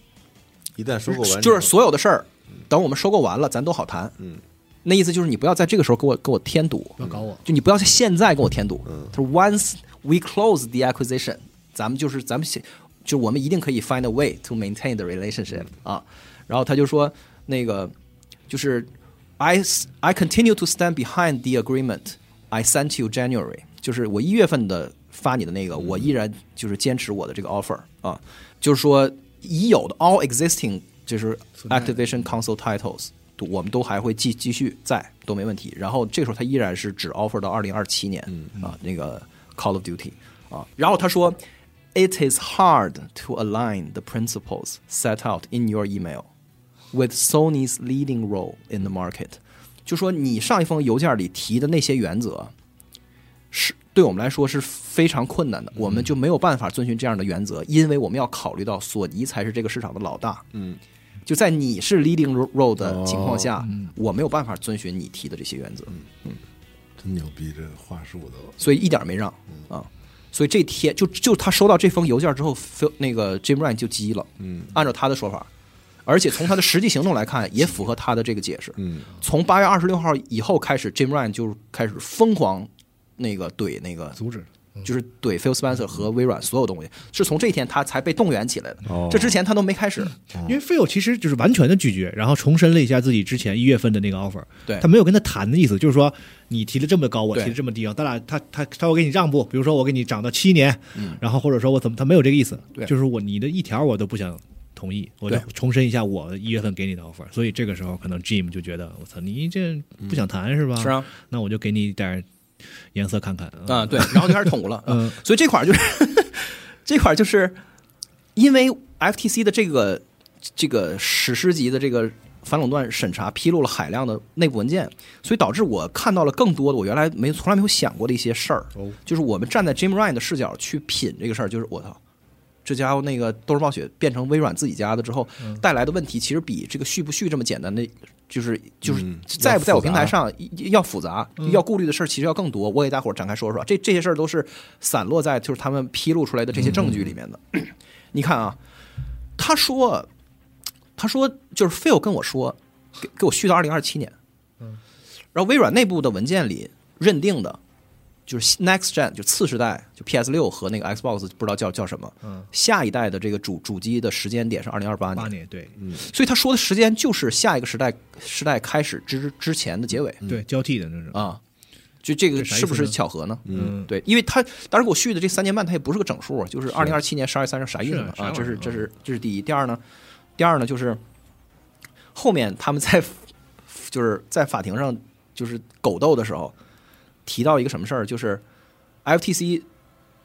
一旦收购完就是所有的事儿，等我们收购完了，咱都好谈。嗯，那意思就是你不要在这个时候给我给我添堵。不要搞我。就你不要在现在跟我添堵。他说，Once we close the acquisition，咱们就是咱们写，就我们一定可以 find a way to maintain the relationship 啊。然后他就说，那个就是 I I continue to stand behind the agreement I sent you January，就是我一月份的发你的那个，我依然就是坚持我的这个 offer 啊，就是说已有的 all existing 就是 Activation Console titles，都我们都还会继继续在都没问题。然后这时候他依然是只 offer 到二零二七年、啊那个 Call of Duty 啊，然后他说。It is hard to align the principles set out in your email with Sony's leading role in the market，就说你上一封邮件里提的那些原则，是对我们来说是非常困难的，我们就没有办法遵循这样的原则，因为我们要考虑到索尼才是这个市场的老大。嗯，就在你是 leading role 哦的情况下，嗯我没有办法遵循你提的这些原则，真牛逼，这话术都所以一点儿没让嗯啊。所以这天就就他收到这封邮件之后，Phil- 那个 Jim Ryan 就急了。嗯，按照他的说法，而且从他的实际行动来看，也符合他的这个解释。嗯，从八月二十六号以后开始，Jim Ryan 就开始疯狂那个怼那个阻止了。嗯就是怼 Phil Spencer 和微软所有东西，是从这一天他才被动员起来的。哦嗯这之前他都没开始。因为 Phil 其实就是完全的拒绝，然后重申了一下自己之前一月份的那个 offer，对他没有跟他谈的意思，就是说你提的这么高，我对提的这么低啊，咱俩他他他会给你让步，比如说我给你涨到七年，然后或者说我怎么，他没有这个意思，嗯对就是我你的一条我都不想同意，我就对重申一下我一月份给你的 offer，所以这个时候可能 Jim 就觉得我操你这不想谈是吧？是啊，那我就给你点儿颜色看看啊，啊，对，然后就开始捅咕了。嗯嗯，所以这块儿就是 这块儿就是因为 FTC 的这个这个史诗级的这个反垄断审查披露了海量的内部文件，所以导致我看到了更多的我原来没从来没有想过的一些事儿。哦就是我们站在 Jim Ryan 的视角去品这个事儿，就是我操。这家伙那个都是暴雪变成微软自己家的之后嗯带来的问题，其实比这个续不续这么简单的，就是就是嗯在不在我平台要复杂嗯上。上要复杂，要顾虑的事儿其实要更多。我给大嗯伙儿展开说说，这这些事儿都是散落在就是他们披露出来的这些证据里面的。你看啊，他说，他说就是 Phil 跟我说，给给我续到二零二七年。嗯然后微软内部的文件里认定的，就是 Next Gen 就次世代，就 PS 六和那个 Xbox 不知道叫叫什么，嗯，下一代的这个主主机的时间点是二零二八啊八年，年对所以他说的时间就是下一个时代时代开始之之前的结尾对交替的那种，啊。就这个嗯这啥意思呢是不是巧合呢？嗯，对，因为他当时给我续的这三年半，它也不是个整数啊，就是二零二七年十二月三十啥意思呢？是啊，啥玩意儿这是这是这是第一。第二呢，第二呢就是后面他们在就是在法庭上就是狗斗的时候提到一个什么事儿，就是 FTC